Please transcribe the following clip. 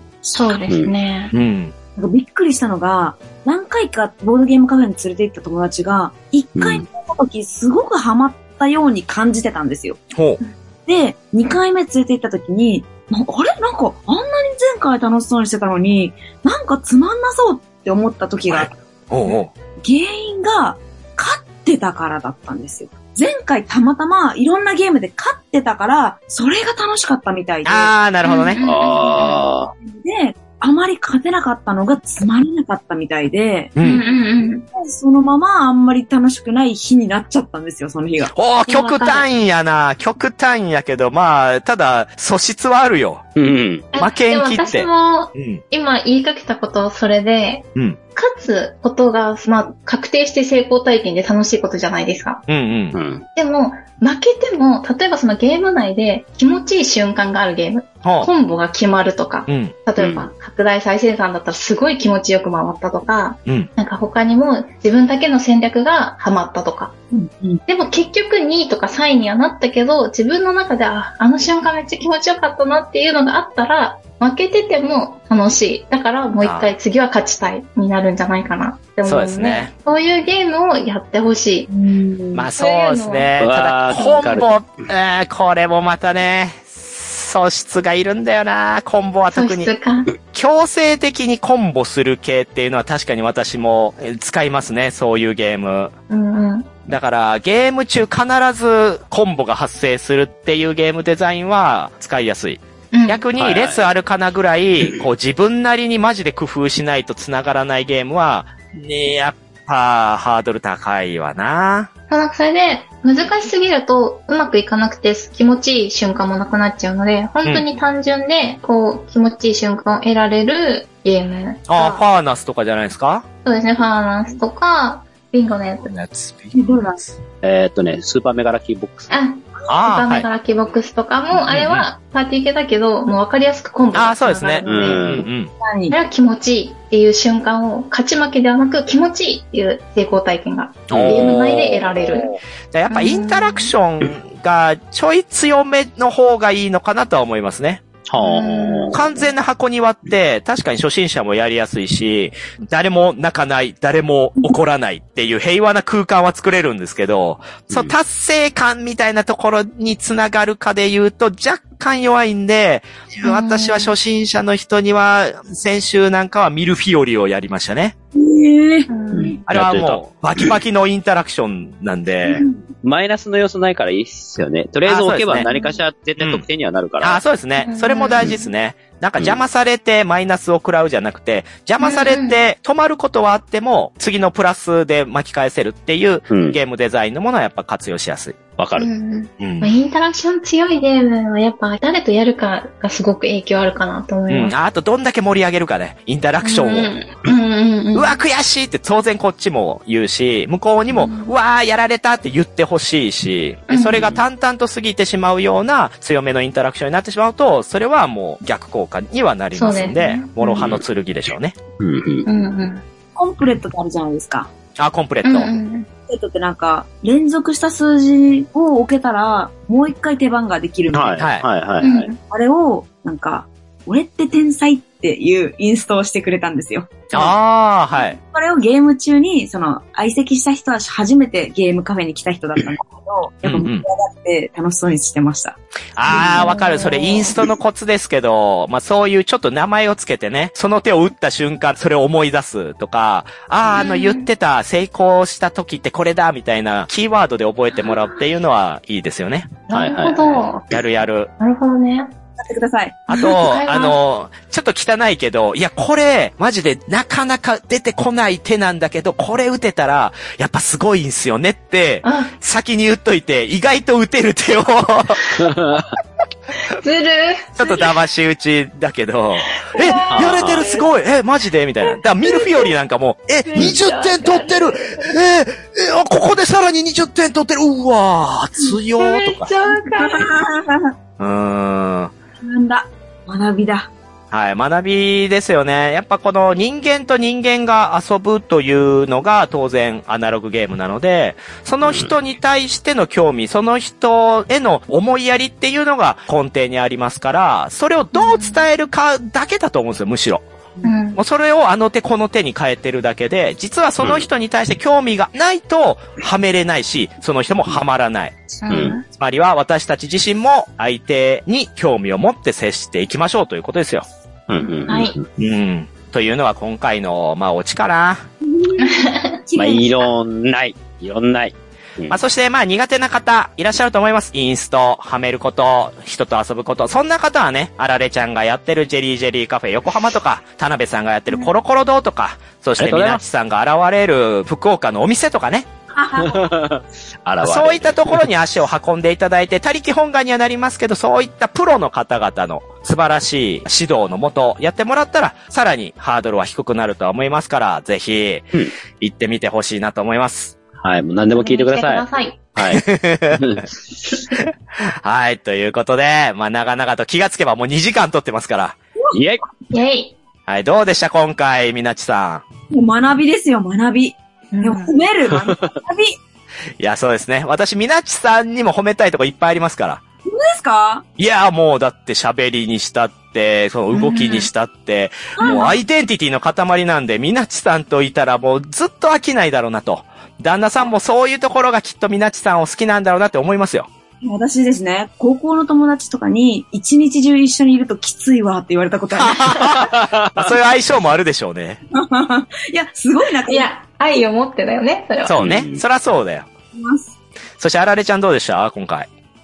そうですね。うん。なんかびっくりしたのが、何回かボードゲームカフェに連れて行った友達が、一回目の時すごくハマったように感じてたんですよ。ほう。で、2回目連れて行った時に、なあれなんかあんなに前回楽しそうにしてたのに、なんかつまんなそうって思った時があっておうおう。原因が勝ってたからだったんですよ。前回たまたまいろんなゲームで勝ってたから、それが楽しかったみたいで、あー、なるほどね。ああ。で、あまり勝てなかったのがつまらなかったみたいで、う。うんん。うん。そのままあんまり楽しくない日になっちゃったんですよ、その日が。おー、極端やな。極端やけど、まあ、ただ、素質はあるよ。うん。負けん気ってでも私もうん。今言いかけたことそれで、うん勝つことが、まあ、確定して成功体験で楽しいことじゃないですか。うんうんう。ん。でも、負けても、例えばそのゲーム内で気持ちいい瞬間があるゲーム、ほう。コンボが決まるとか、うん。例えうば拡大再生産だったらすごい気持ちよく回ったとか、うんなんか他にも自分だけの戦略がハマったとか。うんうんでも結局2位とか3位にはなったけど、自分の中で、あ、あの瞬間めっちゃ気持ちよかったなっていうのがあったら、負けてても楽しい。だからもう一あ回次は勝ちたいになるんじゃないかなって思う、そうですね。そういうゲームをやってほしい。まあそうですね。そういうのただ、うコわーンボ、えーこれもまたね、素質がいるんだよな。コンボは素特に。質か。強制的にコンボする系っていうのは確かに私もえー使いますね。そういうゲーム。うんうん。だから、ゲーム中必ずコンボが発生するっていうゲームデザインは使いやすい。うん逆にはいはいレスあるかなぐらい、こう自分なりにマジで工夫しないと繋がらないゲームは、ねやっぱハードル高いわな。そうなんかそれで、難しすぎるとうまくいかなくて気持ちいい瞬間もなくなっちゃうので、本当に単純で、こう、気持ちいい瞬間を得られるゲーム。ああ、ファーナスとかじゃないですかそうですね、ファーナスとか、ビンゴのやつ。やつ、ビえどうなんですえーっとね、スーパーメガラッキーボックス。あ、スーパああ、ーはメい。ガラッキーボックスとかうんうんも、あれはパーティー系だけど、もうわかりやすくコンボ。ああ、そうですね。ううんん、あれは気持ちいいっていう瞬間を、勝ち負けではなく気持ちいいっていう成功体験が、うゲームん。内で得られる。じゃあやっぱインタラクションがちょい強めの方がいいのかなとは思いますね。はあ。完全な箱庭って、確かに初心者もやりやすいし、誰も泣かない、誰も怒らないっていう平和な空間は作れるんですけど、そうのん達成感みたいなところにつながるかで言うと若干弱いんで、うん私は初心者の人には、先週なんかはミルフィオリをやりましたね。ええ。うんあれはやってもう、バキバキのインタラクションなん で、マイナスの要素ないからいいっすよね。とりあえず置けあそうばですね何かしら絶対得点にはなるから。ああ、そうですねう。んそれも大事ですね。なんか邪魔されてマイナスを食らうじゃなくて、邪魔されて止まることはあっても、次のプラスで巻き返せるっていううん。ゲームデザインのものはやっぱ活用しやすい。わかうる。んうんまあ、。インタラクション強いゲームはやっぱ誰とやるかがすごく影響あるかなと思ういますん。。ああとどんだけ盛り上げるかね。インタラクションを。うんうんうん。うわ、悔しいって当然こっちも言うし、向こうにも、うんうわー、やられたって言ってほしいし、うでんそれが淡々と過ぎてしまうような強めのインタラクションになってしまうと、それはもう逆効果にはなりますんそうでで、すね諸刃の剣でしょうね。うんうん。うんうん。コンプレットってあるじゃないですか。あ、コンプレッうんト。うんコンプレットってなんか、連続した数字を置けたら、もう一回手番ができるみたいな。はい。はい。はうい。はいん。あれを、なんか、俺って天才っていうインストをしてくれたんですよ。ああ、はい。これをゲーム中に、その、相席した人は初めてゲームカフェに来た人だったんだけど、やっぱ盛り上がって楽しそうにしてました。ああ、わかる。それインストのコツですけど、まあそういうちょっと名前をつけてね、その手を打った瞬間、それを思い出すとか、ああ、あのうん言ってた、成功した時ってこれだ、みたいなキーワードで覚えてもらうっていうのはいいですよね。はいなるほど。やるやる。なるほどね。やってください。あわと、かりまあすの、ちょっと汚いけど、いや、これ、マジでなかなか出てこない手なんだけど、これ打てたら、やっぱすごいんすよねって、あ、先に言っといて、意外と打てる手を、ずるちょっと騙し打ちだけど、え、わーやれてるすごいえ、マジでみたいな。だからミルフィオリなんかも、え、20点取ってるえーえーあここでさらに20点取ってるうわー、強めーっとか。ちゃわかる。うーん。学んだ。学びだ。はい、学びですよね。やっぱこの人間と人間が遊ぶというのが当然アナログゲームなので、その人に対しての興味、その人への思いやりっていうのが根底にありますから、それをどう伝えるかだけだと思うんですよ、むしろ。うん。もうそれをあの手この手に変えてるだけで、実はその人に対して興味がないと、はめれないし、その人もはまらない。うんつまりは私たち自身も相手に興味を持って接していきましょうということですよ。うんうんうんはいうん。というのは今回の、まあ、オチかな。綺まあ、麗いにろんない。いろんない。まあ、そして、まあ、苦手な方、いらっしゃると思います。インスト、はめること、人と遊ぶこと。そんな方はね、あられちゃんがやってるジェリージェリーカフェ横浜とか、田辺さんがやってるコロコロ堂とか、そしあてりがとうみございなまちさんが現れる福岡のお店とかね。 あらわ。そういったところに足を運んでいただいて、他力本願にはなりますけど、そういったプロの方々の素晴らしい指導のもとやってもらったら、さらにハードルは低くなるとは思いますから、ぜひうん、行ってみてほしいなと思います。はい。もう何でも聞いてください。聞い。はい。はい、ということで、まあ、長々と気がつけばもう2時間撮ってますから。イェイイェイ。はい、どうでした今回、みなちさもう学びですよ、学び。でも褒める、学び。学びん。いや、そうですね。私、みなちさんにも褒めたいとこいっぱいありますから。ですかいや、もう、だって喋りにしたって、その動きにしたって、もうアイデンティティの塊なんで、みなちさんといたらもうずっと飽きないだろうなと。旦那さんもそういうところがきっとみなちさんを好きなんだろうなって思いますよ。私ですね、高校の友達とかに、一日中一緒にいるときついわって言われたことあまあそういう相性もあるでしょうね。 る。いや、すごいなっていや、愛を持ってだよね、それは。そううね。んそらそうだよ。思います。そして、あられちゃんどうでした今回。